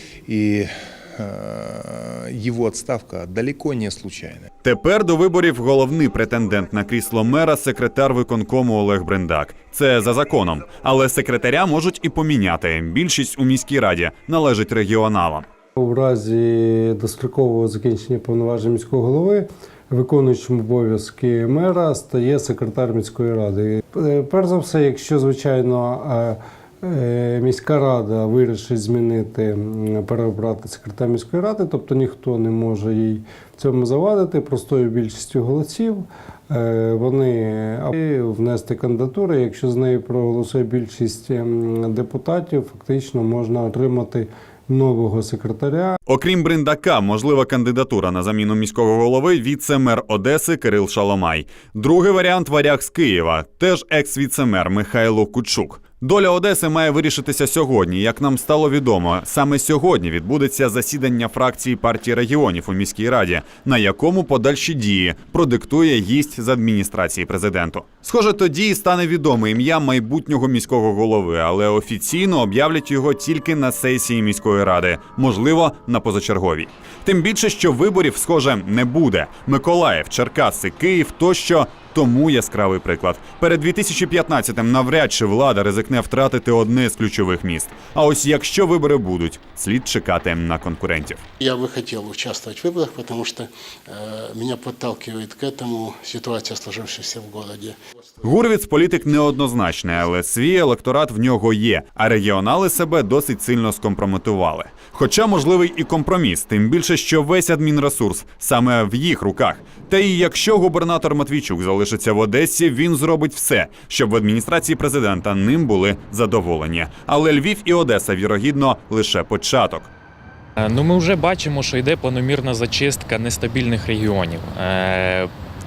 І э, его отставка далеко не случайная. Тепер до виборів головний претендент на крісло мера секретар виконкому Олег Брендак. Це за законом, але секретаря можуть і поміняти. Більшість у міській раді належить регіоналам. У разі дострокового закінчення повноважень міського голови виконуючим обов'язки мера стає секретар міської ради. Е, Перш за все, якщо звичайно е, е, міська рада вирішить змінити переобрати секретаря міської ради, тобто ніхто не може їй цьому завадити простою більшістю голосів. е, Вони внести кандидатури. Якщо з нею проголосує більшість депутатів, фактично можна отримати нового секретаря. Окрім Бриндака, можлива кандидатура на заміну міського голови віце-мер Одеси Кирил Шаломай. Другий варіант варяг з Києва, теж екс-віце-мер Михайло Кучук. Доля Одеси має вирішитися сьогодні. Як нам стало відомо, саме сьогодні відбудеться засідання фракції партії регіонів у міській раді, на якому подальші дії продиктує гість з адміністрації президенту. Схоже, тоді стане відоме ім'я майбутнього міського голови, але офіційно об'являть його тільки на сесії міської ради, можливо, на позачерговій. Тим більше, що виборів, схоже, не буде. Миколаїв, Черкаси, Київ тощо тому яскравий приклад. Перед 2015-м навряд чи влада ризикне втратити одне з ключових міст. А ось якщо вибори будуть, слід чекати на конкурентів. Я би хотів участвувати в виборах, тому що е, мене підталкує к цьому ситуація сложившаяся в місті. Гурвіц політик неоднозначний, але свій електорат в нього є. А регіонали себе досить сильно скомпрометували. Хоча можливий і компроміс, тим більше що весь адмінресурс саме в їх руках. Та і якщо губернатор Матвійчук залишив залишиться в Одесі, він зробить все, щоб в адміністрації президента ним були задоволені. Але Львів і Одеса, вірогідно, лише початок. Е, Ну, ми вже бачимо, що йде планомірна зачистка нестабільних регіонів. Е,